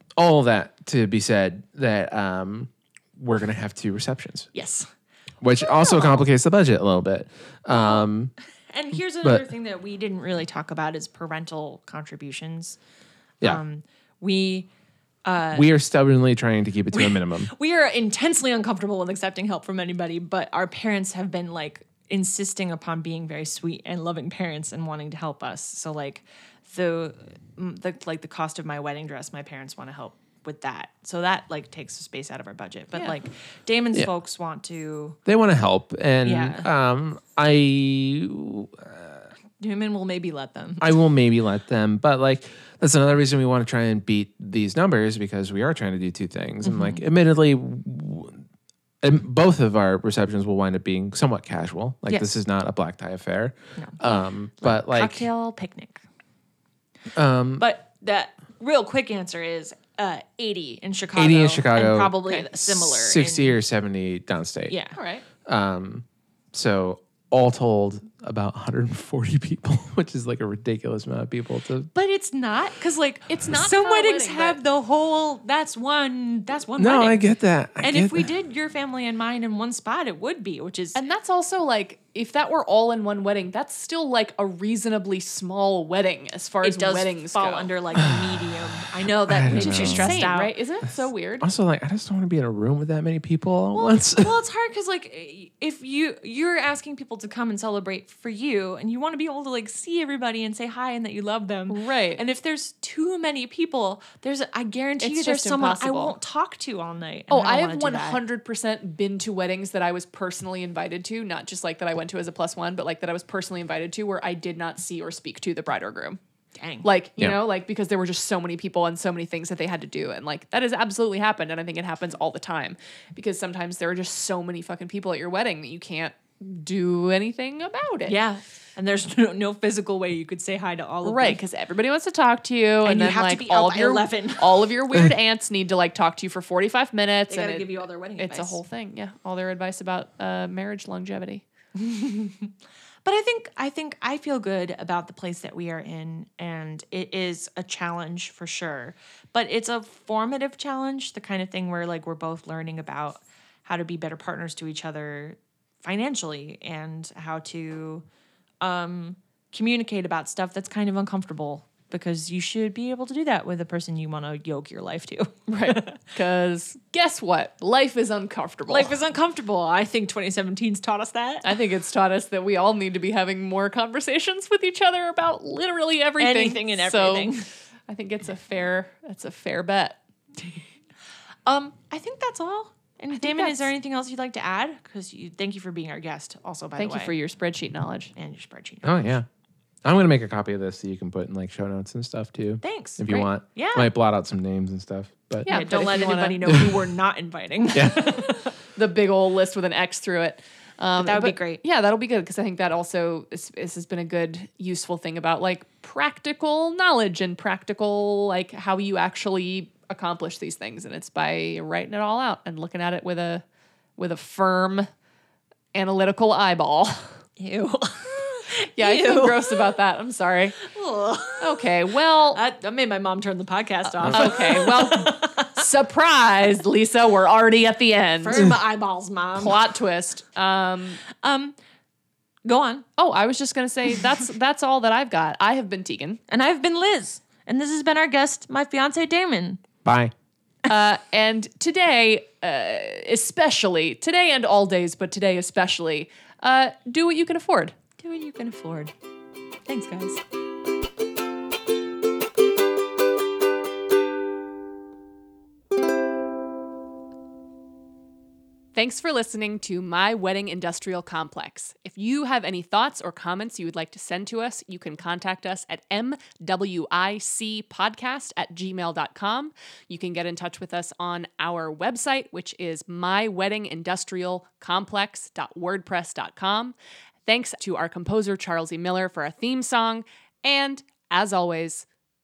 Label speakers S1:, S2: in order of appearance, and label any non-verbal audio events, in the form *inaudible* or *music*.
S1: all that to be said that um, we're gonna have two receptions,
S2: Yes.
S1: which
S2: Oh.
S1: also complicates the budget a little bit. Um,
S2: And here's another
S1: But-
S2: thing that we didn't really talk about is parental contributions.
S1: yeah,
S2: Um, we
S1: we are stubbornly trying to keep it to a minimum.
S2: we are intensely uncomfortable with accepting help from anybody, but our parents have been like insisting upon being very sweet and loving parents and wanting to help us. So like the mm, the like the cost of my wedding dress, my parents want to help with that. So that like takes space out of our budget. But like Damon's folks want to
S1: They want to help, and
S2: Yeah.
S1: um, I
S2: Newman will maybe let them.
S1: I will maybe let them, but like that's another reason we want to try and beat these numbers because we are trying to do two things. And
S2: Mm-hmm.
S1: like, admittedly, w- and both of our receptions will wind up being somewhat casual. Like,
S2: Yes.
S1: this is not a black tie affair. Um, but like,
S2: cocktail picnic. Um, but that real quick answer is uh, eighty in Chicago.
S1: 80 in
S2: and
S1: Chicago,
S2: probably similar. in-
S1: 60 or 70 downstate.
S2: yeah.
S3: all right
S1: So, all told, about 140 people, *laughs* which is like a ridiculous amount of people to
S2: But it's not because like it's
S3: not
S2: Some
S3: for a
S2: weddings
S3: wedding,
S2: have the whole. That's one. That's one.
S1: No,
S2: wedding.
S1: I get that. I
S2: And
S1: get
S2: if we
S1: that.
S2: did your family and mine in one spot, it would be, which is
S3: And that's also like if that were all in one wedding, that's still like a reasonably small wedding as far
S2: it
S3: as
S2: does
S3: weddings
S2: fall
S3: go.
S1: *sighs*
S2: under like the medium. I know that makes you
S1: know.
S2: stressed
S3: Insane,
S2: out,
S3: right? Isn't
S2: *laughs*
S3: it so weird?
S1: also, like, I just don't want to be in a room with that many people all at once.
S2: *laughs*
S1: *laughs*
S2: well, it's hard because like if you you're asking people to come and celebrate for you, and you want to be able to like see everybody and say hi and that you love them,
S3: Right.
S2: And if there's too many people, there's I guarantee
S3: It's
S2: you there's
S3: just
S2: someone
S3: impossible.
S2: I won't talk to all night. and
S3: Oh,
S2: don't
S3: I
S2: wanna
S3: have
S2: do
S3: one
S2: that.
S3: hundred percent been to weddings that I was personally invited to, not just like that I went to as a plus one, but like that I was personally invited to, where I did not see or speak to the bride or groom.
S2: Dang.
S3: Like you
S1: Yeah.
S3: know, like because there were just so many people and so many things that they had to do, and like that has absolutely happened, and I think it happens all the time because sometimes there are just so many fucking people at your wedding that you can't do anything about it.
S2: yeah, and there's *laughs* no, no physical way you could say hi to all of
S3: Right,
S2: them.
S3: because everybody wants to talk to you, and,
S2: you
S3: then
S2: have to
S3: like
S2: be
S3: all
S2: out
S3: of
S2: by *laughs*
S3: your
S2: 11.
S3: all of your weird aunts need to like talk to you for forty five minutes.
S2: They gotta
S3: and
S2: give you all their wedding
S3: It's a
S2: advice.
S3: whole thing, yeah. All their advice about uh, marriage longevity.
S2: But I think I think I feel good about the place that we are in, and it is a challenge for sure. But it's a formative challenge, the kind of thing where like we're both learning about how to be better partners to each other financially and how to um, communicate about stuff that's kind of uncomfortable because you should be able to do that with a person you want to yoke your life to. *laughs*
S3: Right. Because guess what? Life is uncomfortable.
S2: Life is uncomfortable. I think 2017's taught us that.
S3: Oh. I think it's taught us that we all need to be having more conversations with each other about literally everything.
S2: Anything and
S3: So,
S2: everything.
S3: I think it's a fair that's a fair bet.
S2: Um, I think that's all. And Damon,
S3: that's-
S2: is there anything else you'd like to add? Because you thank you for being our guest. Also, by
S3: Thank
S2: the way,
S3: you for your spreadsheet knowledge.
S2: and your spreadsheet.
S1: Oh yeah, I'm gonna make a copy of this so you can put in like show notes and stuff too,
S2: Thanks.
S1: if you
S2: Great.
S1: want.
S2: Yeah.
S1: might blot out some names and stuff, but
S2: Yeah,
S3: Yeah, but
S2: don't
S3: if
S2: let
S3: you wanna-
S2: anybody
S3: *laughs*
S2: know who we're not inviting.
S3: the big old list with an X through it. Um,
S2: that would be great.
S3: Yeah, that'll be good because I think that also is, this has been a good, useful thing about like practical knowledge and practical like how you actually accomplish these things, and it's by writing it all out and looking at it with a with a firm analytical eyeball. *laughs*
S2: Ew.
S3: yeah, I feel
S2: Ew.
S3: gross about that.
S2: *laughs*
S3: I'm sorry.
S2: oh,
S3: Okay, well,
S2: I, I made my mom turn the podcast off. *laughs*
S3: okay, well, surprised, Lisa. We're already at the end.
S2: Burn my eyeballs, mom.
S3: Plot twist. Um,
S2: Um, go on.
S3: Oh, I was just gonna say that's that's all that I've got. I have been Tegan,
S2: And I've been Liz, and this has been our guest, my fiance Damon.
S1: bye.
S3: uh, and today, uh, especially today and all days, but today especially, uh, do what you can afford.
S2: Do what you can afford. Thanks, guys.
S3: Thanks for listening to My Wedding Industrial Complex. If you have any thoughts or comments you would like to send to us, you can contact us at mwicpodcast at gmail.com. You can get in touch with us on our website, which is myweddingindustrialcomplex.wordpress.com. Thanks to our composer, Charles E. Miller, for our theme song. And as always,